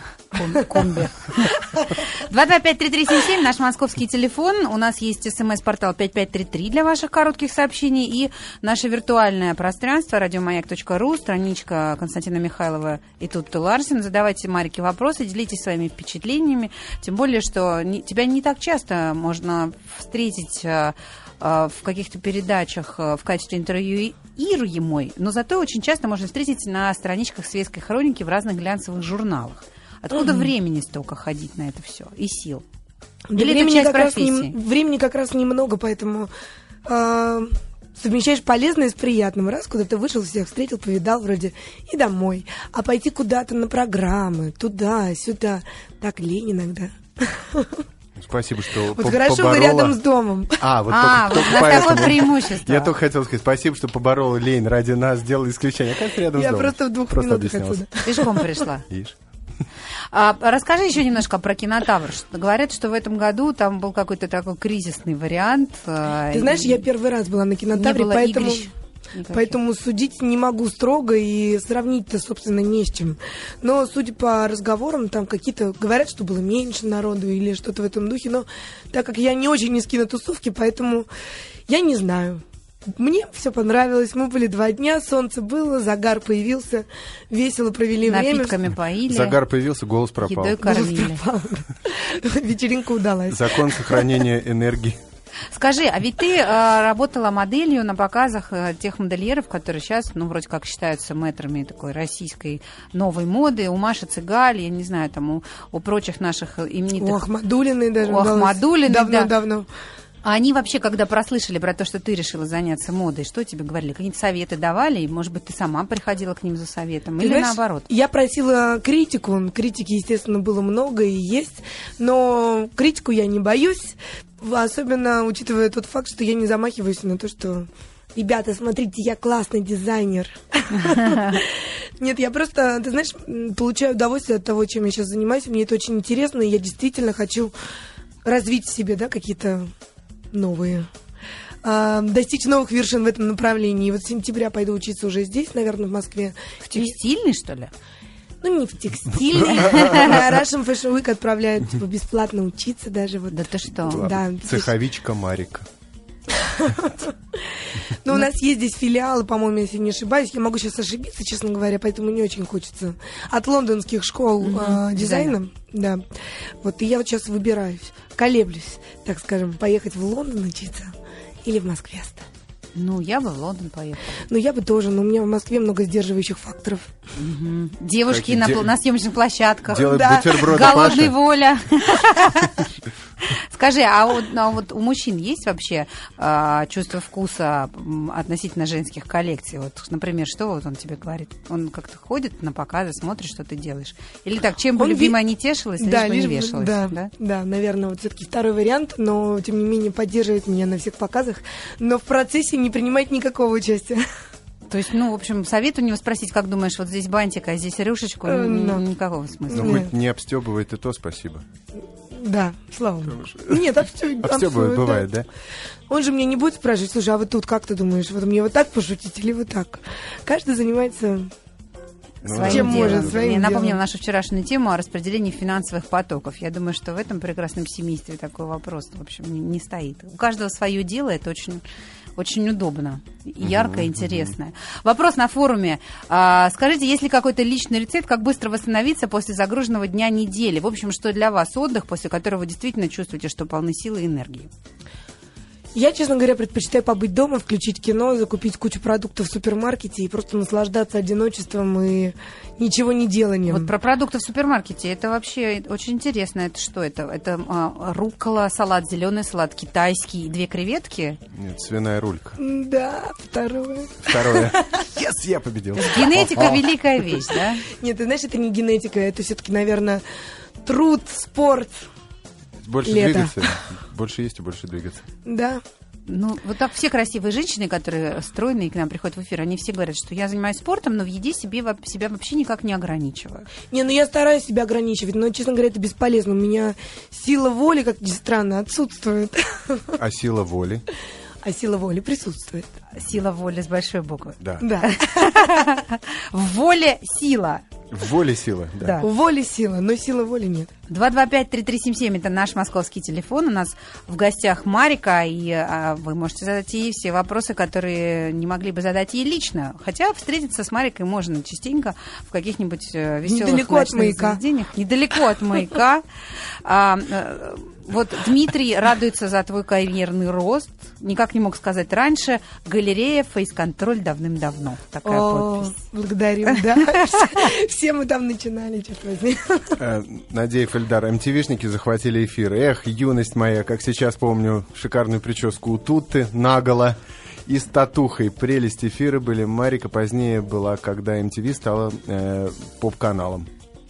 Ком- Комби. 225-3377, наш московский телефон. У нас есть смс-портал 5533 для ваших коротких сообщений. И наше виртуальное пространство радиомаяк.ру, страничка Константина Михайлова и тут ты, Ларсен. Задавайте Марике вопросы, делитесь своими впечатлениями. Тем более, что не- тебя не так часто можно встретить э, э, в каких-то передачах э, в качестве интервью Ируемой, но зато очень часто можно встретить на страничках светской хроники в разных глянцевых журналах. Откуда времени столько ходить на это все и сил? Да Или это времени, часть как раз не- профессии? времени как раз немного, поэтому э, совмещаешь полезное с приятным. Раз куда-то вышел, всех встретил, повидал вроде и домой. А пойти куда-то на программы, туда, сюда. Так лень иногда. Спасибо, что Вот по- хорошо поборола. вы рядом с домом. А, вот А, только, вот только у нас такое поэтому. преимущество. Я только хотел сказать спасибо, что поборола лень ради нас, сделала исключение. Оказывается, рядом с Я домом. просто в двух Просто минутах объяснялся. отсюда. Пешком пришла. Видишь? А, расскажи еще немножко про кинотавр. Что- Говорят, что в этом году там был какой-то такой кризисный вариант. а, Ты знаешь, я первый раз была на кинотавре, было поэтому... игрищ никаких. Поэтому судить не могу строго и сравнить-то, собственно, не с чем. Но, судя по разговорам, там какие-то говорят, что было меньше народу или что-то в этом духе. Но так как я не очень из кинотусовки, поэтому я не знаю. Мне все понравилось. Мы были два дня, солнце было, загар появился, весело провели время. Напитками поили, Загар появился, голос пропал. едой кормили. Вечеринка удалась. Закон сохранения энергии. Скажи, а ведь ты э, работала моделью на показах э, тех модельеров, которые сейчас, ну, вроде как считаются мэтрами такой российской новой моды, у Маши Цыгаль, я не знаю, там, у, у прочих наших э, У именитых. Ахмадулиной даже У удалось. Ахмадулиной, да. Давно-давно. А они вообще, когда прослышали про то, что ты решила заняться модой, что тебе говорили? Какие-то советы давали? И, может быть, ты сама приходила к ним за советом? Ты Или знаешь, наоборот? Я просила критику. Критики, естественно, было много и есть. Но критику я не боюсь. в- Особенно учитывая тот факт, что я не замахиваюсь на то, что... Ребята, смотрите, я классный дизайнер. Нет, я просто, ты знаешь, м, получаю удовольствие от того, чем я сейчас занимаюсь. Мне это очень интересно, и я действительно хочу развить в себе, да, какие-то новые а, достичь новых вершин в этом направлении. И вот с сентября пойду учиться уже здесь, наверное, в Москве. В текстильной, что ли? Ну, не в текстиле. На Russian Fashion Week отправляют типа, бесплатно учиться даже. Вот. Да ты что? Да. Ладно, Цеховичка Марика. Но у нас есть здесь филиалы, по-моему, если не ошибаюсь. Я могу сейчас ошибиться, честно говоря, поэтому не очень хочется. От лондонских школ э, дизайна. Да. Вот, и я вот сейчас выбираюсь, колеблюсь, так скажем, поехать в Лондон учиться или в Москве остаться. Ну, я бы в Лондон поехала. Но я бы тоже, но у меня в Москве много сдерживающих факторов. Мгм. Девушки Какие на, де- пла- на съемочных площадках. Делает Да. бутерброды Голодный Паша. воля. Скажи, а вот, а вот у мужчин есть вообще а, чувство вкуса м, относительно женских коллекций? Вот, например, что вот он тебе говорит? Он как-то ходит на показы, смотрит, что ты делаешь? Или так, чем бы Он ви- любимая не тешилась, лишь бы не лишь бы- вешалась? Да, да? да, наверное, вот все-таки второй вариант, но тем не менее поддерживает меня на всех показах, но в процессе не принимает никакого участия. То есть, ну, в общем, совет у него спросить, как думаешь, вот здесь бантик, а здесь рюшечку, Э, н- да. никакого смысла. Ну, Нет. хоть не обстебывает, и то спасибо. Да, слава богу. Нет, а всё- а всё, Обстебывает, бывает, да? Он же меня не будет спрашивать, слушай, а вот тут как ты думаешь, вот мне вот так пошутить или вот так? Каждый занимается Ну, Своим Чем делом. может, своим Я напомню делом. нашу вчерашнюю тему о распределении финансовых потоков. Я думаю, что в этом прекрасном семействе такой вопрос, в общем, не, не стоит. У каждого свое дело, это очень, очень удобно, и ярко и интересно. Вопрос на форуме. А, скажите, есть ли какой-то личный рецепт, как быстро восстановиться после загруженного дня недели? В общем, что для вас отдых, после которого вы действительно чувствуете, что полны силы и энергии? Я, честно говоря, предпочитаю побыть дома, включить кино, закупить кучу продуктов в супермаркете и просто наслаждаться одиночеством и ничего не деланием. Вот про продукты в супермаркете. Это вообще очень интересно. Это что это? Это а, руккола, салат зеленый, салат китайский и две креветки? Нет, свиная рулька. М, Да, второе. Второе. Yes, я победил. Генетика великая вещь, да? Нет, ты знаешь, это не генетика, это все-таки, наверное, труд, спорт. Больше Лето. двигаться. Больше есть и больше двигаться. Да. Ну, вот так все красивые женщины, которые стройные к нам приходят в эфир, они все говорят, что я занимаюсь спортом, но в еде себе, во- себя вообще никак не ограничиваю. Не, ну я стараюсь себя ограничивать, но, честно говоря, это бесполезно. У меня сила воли, как ни странно, отсутствует. А сила воли? А сила воли присутствует. Сила воли с большой буквы. Да. Да. В воле сила. Воля сила. Да. Да. Воли сила, но силы воли нет. 225-3377 это наш московский телефон. У нас в гостях Марика, и а, вы можете задать ей все вопросы, которые не могли бы задать ей лично. Хотя встретиться с Марикой можно частенько в каких-нибудь э, веселых Недалеко от ночных маяка. заведениях. Недалеко от маяка. А, э, Вот Дмитрий радуется за твой карьерный рост. Никак не мог сказать раньше. Галерея «Фейс-контроль» давным-давно. Такая О, подпись. Благодарю, да. Все- Все мы там начинали, черт возьми. Э, Надеев Эльдар, МТВшники захватили эфир. Эх, юность моя, как сейчас помню, шикарную прическу у Тутты, наголо и с татухой. Прелесть эфира были. Марика позднее была, когда MTV стала э, поп-каналом.